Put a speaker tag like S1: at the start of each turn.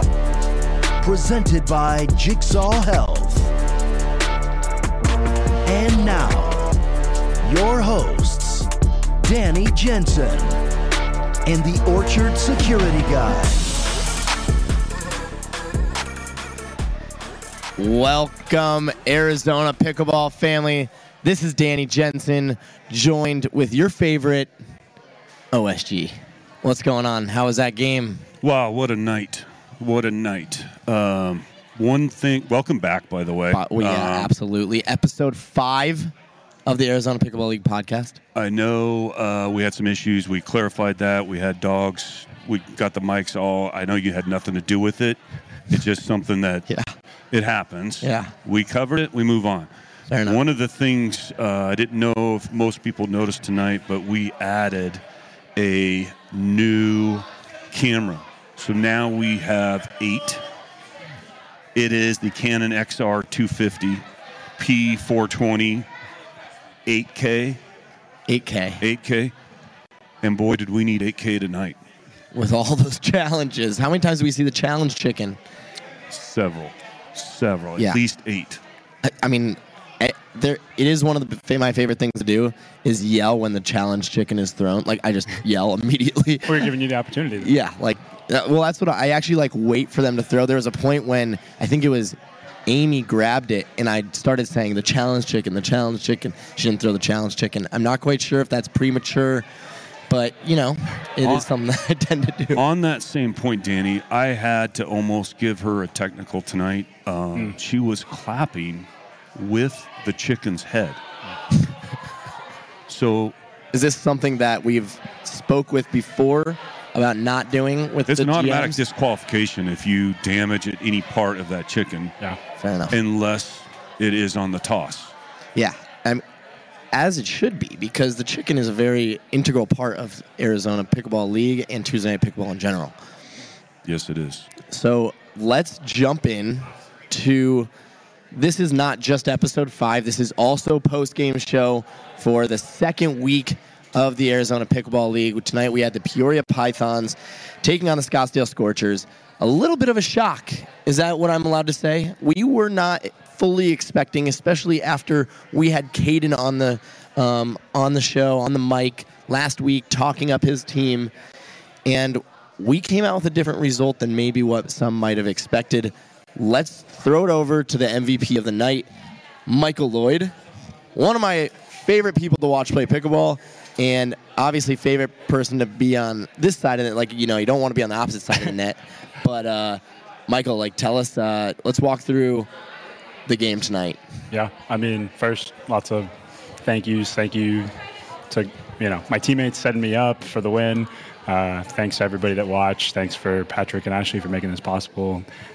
S1: Presented by Jigsaw Health. And now, your hosts, Danny Jensen and the Orchard Security Guy.
S2: Welcome, Arizona pickleball family. This is Danny Jensen, joined with your favorite OSG. What's going on? How was that game?
S3: Wow, what a night! What a night! Um, one thing. Welcome back, by the way.
S2: Uh, well, yeah,
S3: Um,
S2: absolutely. Episode five of the Arizona Pickleball League podcast.
S3: I know uh, we had some issues. We clarified that. We had dogs. We got the mics all. I know you had nothing to do with it. It's just something that
S2: Yeah.
S3: it happens.
S2: Yeah.
S3: We covered it. We move on. One of the things uh, I didn't know if most people noticed tonight, but we added a new camera. So now we have eight. It is the Canon XR 250 P420 8K,
S2: 8K
S3: 8K. And boy, did we need 8K tonight.
S2: with all those challenges. How many times do we see the challenge chicken?
S3: Several, several,
S2: Yeah.
S3: at least eight.
S2: I, I mean, there it is one of the my favorite things to do is yell when the challenge chicken is thrown. Like I just yell immediately.
S4: We're giving you the opportunity.
S2: Yeah, like uh, well, that's what I, I actually like. Wait for them to throw. There was a point when I think it was Amy grabbed it, and I started saying the challenge chicken, the challenge chicken. She didn't throw the challenge chicken. I'm not quite sure if that's premature, but you know, it is
S3: On-
S2: something that I tend to do.
S3: On that same point, Danny, I had to almost give her a technical tonight. Um, She was clapping with the chicken's head. so
S2: Is this something that we've spoke with before about not doing with the chicken?
S3: it's
S2: the
S3: an automatic
S2: GMs?
S3: disqualification if you damage at any part of that chicken,
S4: Yeah.
S2: Fair enough.
S3: unless it is on the toss.
S2: Yeah, um, as it should be, because the chicken is a very integral part of Arizona Pickleball League and Tuesday Night Pickleball in general.
S3: Yes, it is.
S2: So let's jump in to. This is not just episode five. This is also post game show for the second week of the Arizona Pickleball League. Tonight we had the Peoria Pythons taking on the Scottsdale Scorchers. A little bit of a shock. Is that what I'm allowed to say? We were not fully expecting, especially after we had Caden on the um, on the show on the mic last week talking up his team and we came out with a different result than maybe what some might have expected. Let's throw it over to the MVP of the night, Michael Loyd, one of my favorite people to watch play pickleball, and obviously favorite person to be on this side of it. Like you know, you don't want to be on the opposite side of the net, but uh, Michael, like, tell us. Uh, let's walk through the game tonight.
S4: Yeah. I mean, first, lots of thank yous. Thank you to you know my teammates setting me up for the win. Uh, thanks to everybody that watched. Thanks for Patrick and Ashley for making this possible.